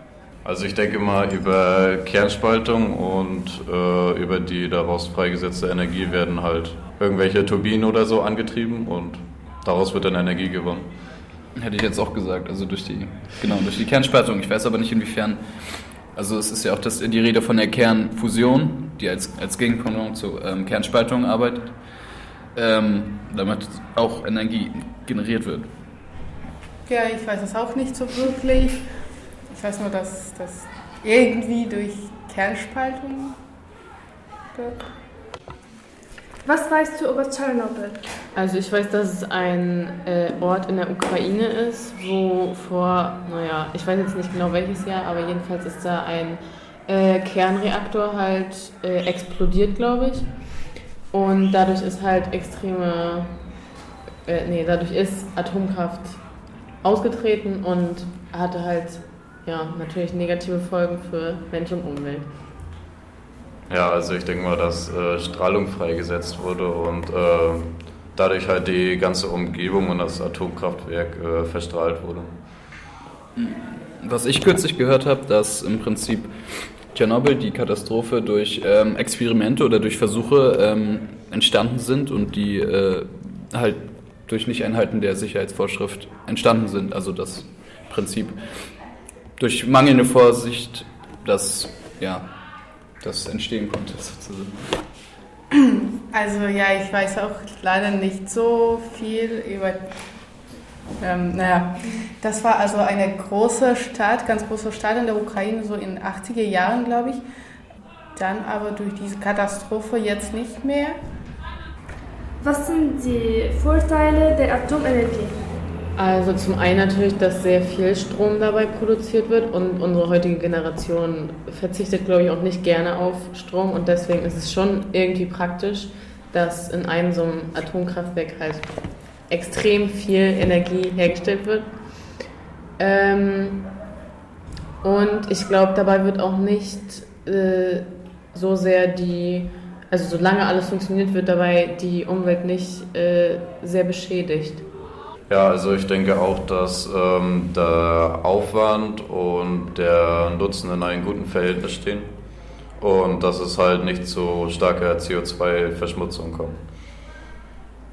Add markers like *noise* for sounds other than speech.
Also ich denke mal, über Kernspaltung und äh, über die daraus freigesetzte Energie werden halt irgendwelche Turbinen oder so angetrieben und daraus wird dann Energie gewonnen. Hätte ich jetzt auch gesagt, also durch die, genau, durch die Kernspaltung. Ich weiß aber nicht inwiefern, also es ist ja auch das, die Rede von der Kernfusion, die als, als Gegenpendant zur ähm, Kernspaltung arbeitet, ähm, damit auch Energie generiert wird. Ja, ich weiß es auch nicht so wirklich. Ich weiß nur, dass das irgendwie durch Kernspaltung wird. Was weißt du über Tschernobyl? Also ich weiß, dass es ein äh, Ort in der Ukraine ist, wo vor, naja, ich weiß jetzt nicht genau welches Jahr, aber jedenfalls ist da ein äh, Kernreaktor halt äh, explodiert, glaube ich. Und dadurch ist halt extreme, äh, nee, dadurch ist Atomkraft ausgetreten und hatte halt, ja, natürlich negative Folgen für Mensch und Umwelt. Ja, also ich denke mal, dass äh, Strahlung freigesetzt wurde und äh, dadurch halt die ganze Umgebung und das Atomkraftwerk äh, verstrahlt wurde. Was ich kürzlich gehört habe, dass im Prinzip Tschernobyl, die Katastrophe, durch ähm, Experimente oder durch Versuche ähm, entstanden sind und die äh, halt durch Nicht-Einhalten der Sicherheitsvorschrift entstanden sind. Also das Prinzip durch mangelnde Vorsicht, dass ja, das entstehen konnte *laughs* sozusagen. Also ja, ich weiß auch leider nicht so viel über. Ähm, naja, das war also eine große Stadt, ganz große Stadt in der Ukraine, so in den 80er Jahren, glaube ich. Dann aber durch diese Katastrophe jetzt nicht mehr. Was sind die Vorteile der Atomenergie? Also zum einen natürlich, dass sehr viel Strom dabei produziert wird und unsere heutige Generation verzichtet, glaube ich, auch nicht gerne auf Strom und deswegen ist es schon irgendwie praktisch, dass in einem so einem Atomkraftwerk halt extrem viel Energie hergestellt wird. Ähm, und ich glaube, dabei wird auch nicht äh, so sehr die, also solange alles funktioniert, wird dabei die Umwelt nicht äh, sehr beschädigt. Ja, also ich denke auch, dass ähm, der Aufwand und der Nutzen in einem guten Verhältnis stehen und dass es halt nicht zu starker CO2-Verschmutzung kommt.